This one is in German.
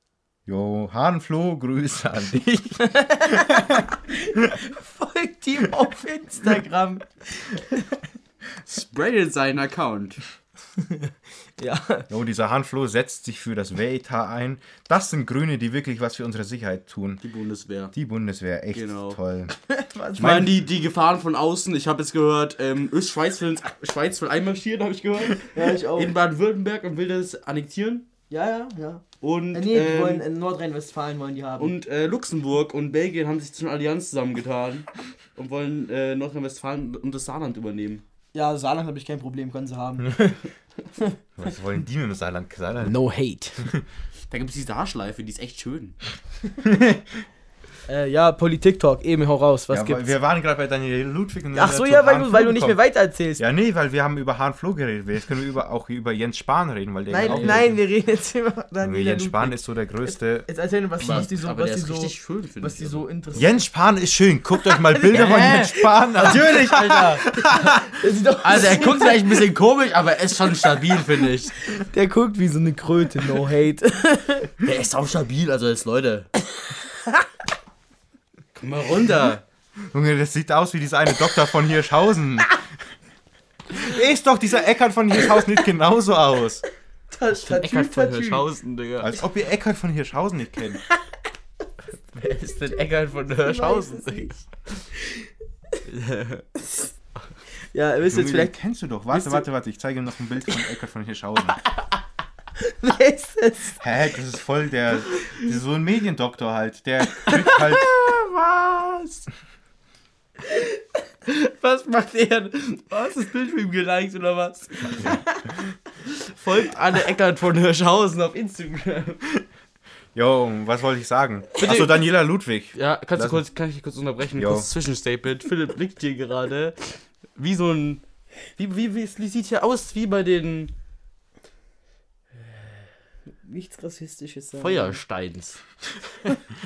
Jo, Han Flo, Grüße an dich. Folgt ihm auf Instagram. Spreadet seinen Account. Ja. Jo, dieser Han Flo setzt sich für das Wehretat ein. Das sind Grüne, die wirklich was für unsere Sicherheit tun. Die Bundeswehr. Die Bundeswehr, echt Genau. toll. Ich meine, die, die Gefahren von außen, ich habe jetzt gehört, ähm, Öst-Schweiz will, Schweiz will einmarschieren, habe ich gehört. Ja, ich auch. In Baden-Württemberg und will das annektieren. Ja, ja, ja. Und, Äh, nee, die ähm, wollen in Nordrhein-Westfalen wollen die haben. und äh, Luxemburg und Belgien haben sich zu einer Allianz zusammengetan und wollen äh, Nordrhein-Westfalen und das Saarland übernehmen. Ja, Saarland habe ich kein Problem, können sie haben. Was wollen die mit dem Saarland? Saarland? No hate. Da gibt es die Saarschleife, die ist echt schön. Äh, ja, Politik-Talk, eben hau raus, was ja, gibt's? wir waren gerade bei Daniel Ludwig. Und Ach so, ja, weil du, weil du nicht mehr weiter erzählst. Ja, nee, weil wir haben über Han Flo geredet. Jetzt können wir über, auch über Jens Spahn reden, weil der nein, auch nein, wir reden jetzt über Junge, Daniela Jens Ludwig. Spahn ist so der größte. Jetzt erzähl mir, was, was die so, was die ist so, schön, was die so interessiert. Jens Spahn ist schön. Guckt euch mal Bilder von? Jens Spahn an. Natürlich, Alter. Also er guckt vielleicht ein bisschen komisch, aber er ist schon stabil, finde ich. der guckt wie so eine Kröte, no hate. Der ist auch stabil, also jetzt Leute. Komm mal runter. Junge, das sieht aus wie dieser eine Doktor von Hirschhausen. ist doch dieser Eckart von Hirschhausen nicht genauso aus. Das Eckart von Hirschhausen, Digga. Als ob ihr Eckart von Hirschhausen nicht kennt. Wer ist denn Eckart von Hirschhausen? Ja, ihr wisst Junge, jetzt den vielleicht, kennst du doch. Warte, warte, warte. Ich zeige ihm noch ein Bild von Eckart von Hirschhausen. wer ist es? Hä, das ist voll der. Das ist so ein Mediendoktor halt. Der kriegt halt. Was? Was macht er? Hast du das Bild für ihn geliked oder was? Folgt Anne Eckart von Hirschhausen auf Instagram. Jo, was wollte ich sagen? Achso, Daniela Ludwig. Ja, kannst du kurz, kann ich dich kurz unterbrechen? Jo. Kurz Zwischenstatement. Philipp blickt hier gerade wie so ein. Wie, wie, wie, wie sieht hier aus wie bei den Nichts Rassistisches sagen. Feuersteins.